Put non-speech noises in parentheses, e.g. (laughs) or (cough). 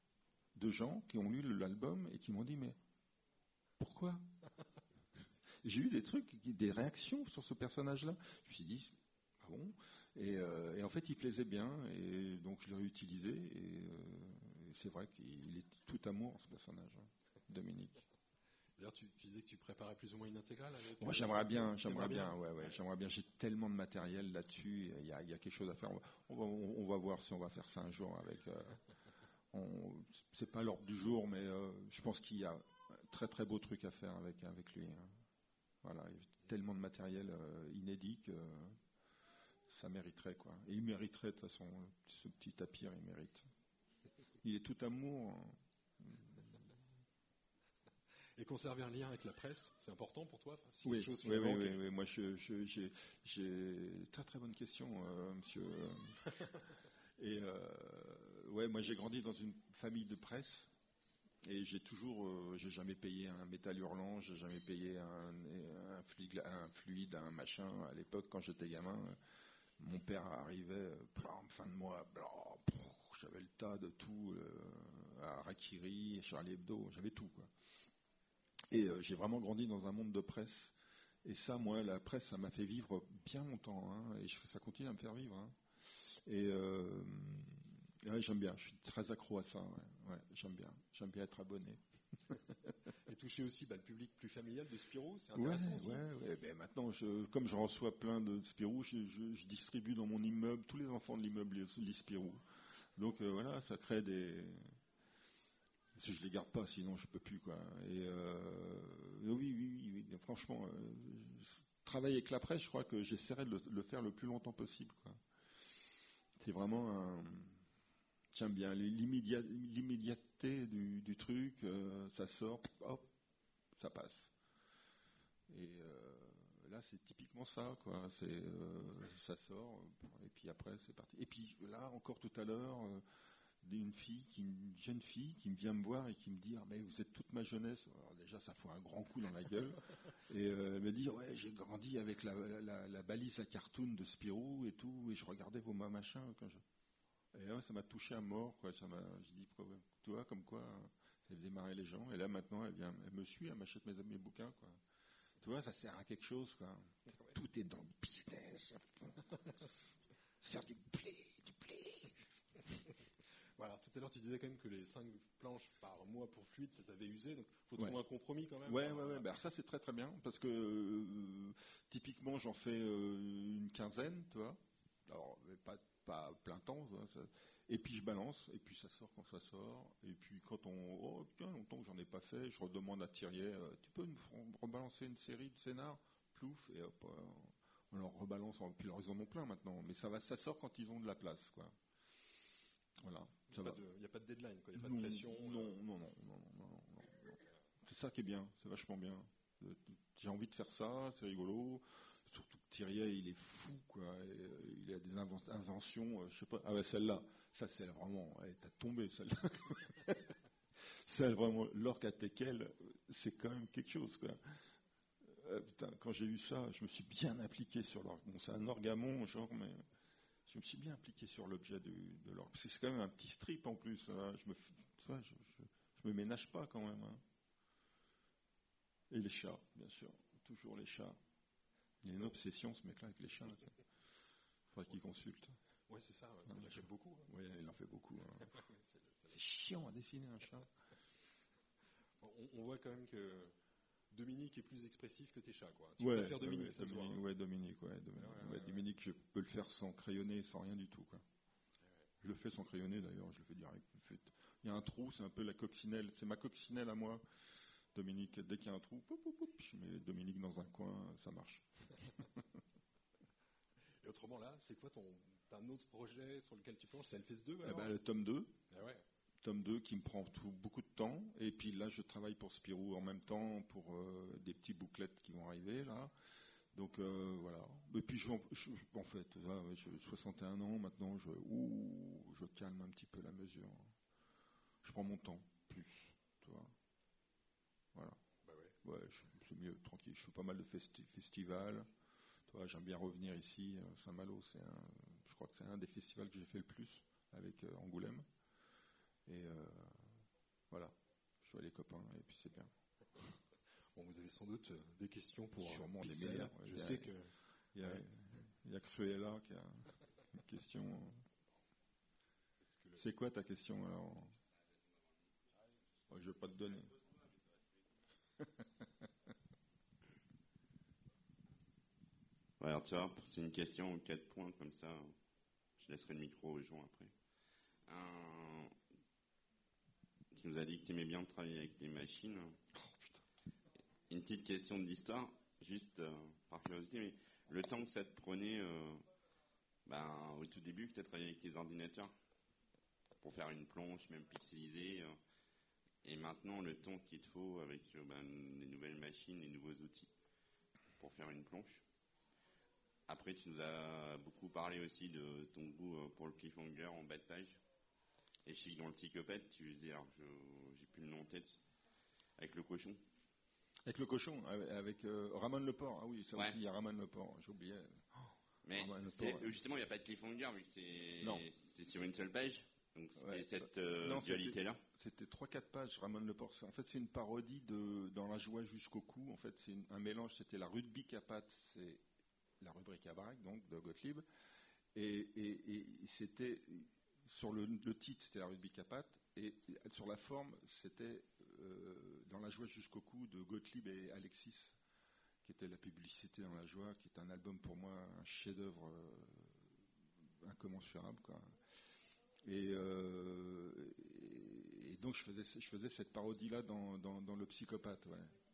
de gens qui ont lu l'album et qui m'ont dit mais pourquoi? (laughs) J'ai eu des trucs, des réactions sur ce personnage-là. Je me suis dit ah bon? Euh, et, en fait il plaisait bien et donc je l'ai utilisé et, euh, et c'est vrai qu'il est tout amour ce personnage, hein, Dominique. D'ailleurs, tu, disais que tu préparais plus ou moins une intégrale Moi, j'aimerais bien, j'aimerais bien, ouais, ouais, j'aimerais bien. J'ai tellement de matériel là-dessus, il y, a, quelque chose à faire. On va, on va, voir si on va faire ça un jour avec. Euh, c'est pas l'ordre du jour, mais euh, je pense qu'il y a un très très beau truc à faire avec avec lui. Hein. Voilà, il y a tellement de matériel euh, inédit que ça mériterait quoi. Et il mériterait de toute façon ce petit tapir, il mérite. Il est tout amour. Hein et conserver un lien avec la presse, c'est important pour toi oui, oui, oui, oui, moi j'ai très très bonne question, euh, monsieur. (laughs) et euh, ouais, moi j'ai grandi dans une famille de presse et j'ai toujours, euh, j'ai jamais payé un métal hurlant, j'ai jamais payé un, fluide, un, fluide, un machin. À l'époque, quand j'étais gamin, mon père arrivait, en fin de mois, j'avais le tas de tout, à Rakiri, Charlie Hebdo, j'avais tout quoi. Et euh, j'ai vraiment grandi dans un monde de presse. Et ça, moi, la presse, ça m'a fait vivre bien longtemps. Hein, et ça continue à me faire vivre. Hein. Et euh, j'aime bien. Je suis très accro à ça. Ouais, j'aime bien. J'aime bien être abonné. (laughs) et toucher aussi bah, le public plus familial de Spirou, c'est intéressant aussi. Ouais, ben, maintenant, je, comme je reçois plein de Spirou, je, je, distribue dans mon immeuble, tous les enfants de l'immeuble lisent Spirou. Donc euh, voilà, ça crée des, je les garde pas, sinon je peux plus quoi. Et euh, oui, oui, oui, franchement, euh, travailler avec la presse, je crois que j'essaierai de le, faire le plus longtemps possible. C'est vraiment un, j'aime bien l'immédiateté du, truc, euh, ça sort, hop, ça passe. Et là, c'est typiquement ça, quoi. C'est, ça sort, et puis après, c'est parti. Et puis là, encore tout à l'heure d'une fille, qui, une jeune fille qui vient me voir et qui me dit ah, mais vous êtes toute ma jeunesse. Alors déjà ça fait un grand coup dans la gueule (laughs) et euh, elle me dit ouais j'ai grandi avec la, balise à cartoon de Spirou et tout et je regardais vos machins quand je et là ça m'a touché à mort quoi. Ça m'a dit tu vois comme quoi ça faisait marrer les gens et là maintenant elle vient elle me suit elle m'achète mes, mes bouquins quoi. Tu vois ça sert à quelque chose quoi. Tout est dans le business. (laughs) Faire du blé, du blé. (laughs) Voilà, tout à l'heure, tu disais quand même que les 5 planches par mois pour fluide, ça t'avait usé, donc faut trouver un compromis quand même. Ouais, ouais, ouais. Ben, ça, c'est très très bien, parce que euh, typiquement, j'en fais euh, une quinzaine, tu vois. Alors, pas, pas plein temps, et puis je balance, et puis ça sort quand ça sort, et puis quand on. Oh, putain, longtemps que j'en ai pas fait, je redemande à Thierry, euh, tu peux me rebalancer une série de scénars? Plouf, et hop, on leur rebalance, puis ils en ont plein maintenant, mais ça, va, ça sort quand ils ont de la place, quoi. Voilà. Il n'y a, pas de deadline, il n'y a pas de pression. Euh. Non, non, non, non, non, C'est ça qui est bien, c'est vachement bien. J'ai envie de faire ça, c'est rigolo. Que Thierry, il est fou, quoi. Euh, il a des inventions, euh, je sais pas. Ah ouais, celle-là, ça c'est vraiment, elle est tombé, celle-là. (laughs) celle vraiment, l'orque à Tekel, c'est quand même quelque chose, quoi. putain, quand j'ai eu ça, je me suis bien appliqué sur l'orgue. Bon, c'est un orgamon, genre, mais je me suis bien impliqué sur l'objet de, de l'orgue. C'est quand même un petit strip en plus. Hein. Je, me, je, me ménage pas quand même. Hein. Et les chats, bien sûr. Toujours les chats. Il y a une obsession, ce mec-là, avec les chats. Il faudrait qu'il consulte. Oui, c'est ça, parce qu'il en fait beaucoup. Hein. Oui, il en fait beaucoup. c'est chiant à dessiner un chat. on, voit quand même que Dominique est plus expressif que tes chats, quoi. Tu ouais, préfères Dominique, ouais, ça Dominique, ouais, Dominique, ouais, Dominique, Dominique, je peux le faire sans crayonner, sans rien du tout, quoi. Je le fais sans crayonner, d'ailleurs, je le fais direct. Il y a un trou, c'est un peu la coccinelle, c'est ma coccinelle à moi. Dominique, dès qu'il y a un trou, je mets Dominique dans un coin, ça marche. Là, c'est quoi ton, un autre projet sur lequel tu penses C'est LFS2 eh ben, Le tome 2. Ah ouais tome 2 qui me prend tout, beaucoup de temps. Et puis là, je travaille pour Spirou en même temps pour euh, des petits bouclettes qui vont arriver là. Donc euh, voilà. Et puis je, en fait, j'ai 61 ans maintenant, je, je calme un petit peu la mesure. Je prends mon temps plus, tu vois. Voilà. Bah ouais. ouais c'est mieux, tranquille. Je fais pas mal de festivals. Toi, j'aime bien revenir ici. Euh, Saint-Malo, c'est je crois que c'est un des festivals que j'ai fait le plus avec Angoulême. Et euh, voilà, je vois les copains et puis c'est bien. (laughs) Bon, vous avez sans doute euh, des questions pour euh, sûrement les meilleurs. Je sais que il y a, il y a Cruella qui a une question. C'est quoi ta question alors? Je vais pas te donner. (laughs) Ouais, alors tu vois, c'est une question en quatre points comme ça. Je laisserai le micro aux gens après. Un... Tu nous as dit que tu aimais bien travailler avec des machines. Une petite question d'histoire, juste euh, par curiosité, mais le temps que ça te prenait euh, ben, au tout début que tu as travaillé avec tes ordinateurs pour faire une planche, même pixelisée, euh, et maintenant le temps qu'il te faut avec ben, les nouvelles machines, les nouveaux outils pour faire une planche. Après, tu nous as beaucoup parlé aussi de ton goût pour le cliffhanger en bas de page. Et je sais que dans le psychopathe, tu faisais, alors j'ai plus le nom en tête, avec le cochon. Avec le cochon, avec euh, Ramon Leport. Ah oui, ça aussi, il y a Ramon Leport, j'oubliais. Mais justement, il n'y a pas de cliffhanger vu que c'est sur une seule page. Donc c'était cette euh, dualité-là. C'était 3-4 pages, Ramon Leport. En fait, c'est une parodie de Dans la joie jusqu'au cou. En fait, c'est un mélange. C'était la rugby capate, c'est la rubrique à donc, de Gottlieb. Et, c'était sur le, titre, c'était la rugby capate. Et sur la forme, c'était euh, Dans la joie jusqu'au cou de Gottlieb et Alexis qui était la publicité dans la joie, qui est un album pour moi, un chef-d'œuvre euh, incommensurable. Euh, et, donc je faisais, cette parodie-là dans, le psychopathe.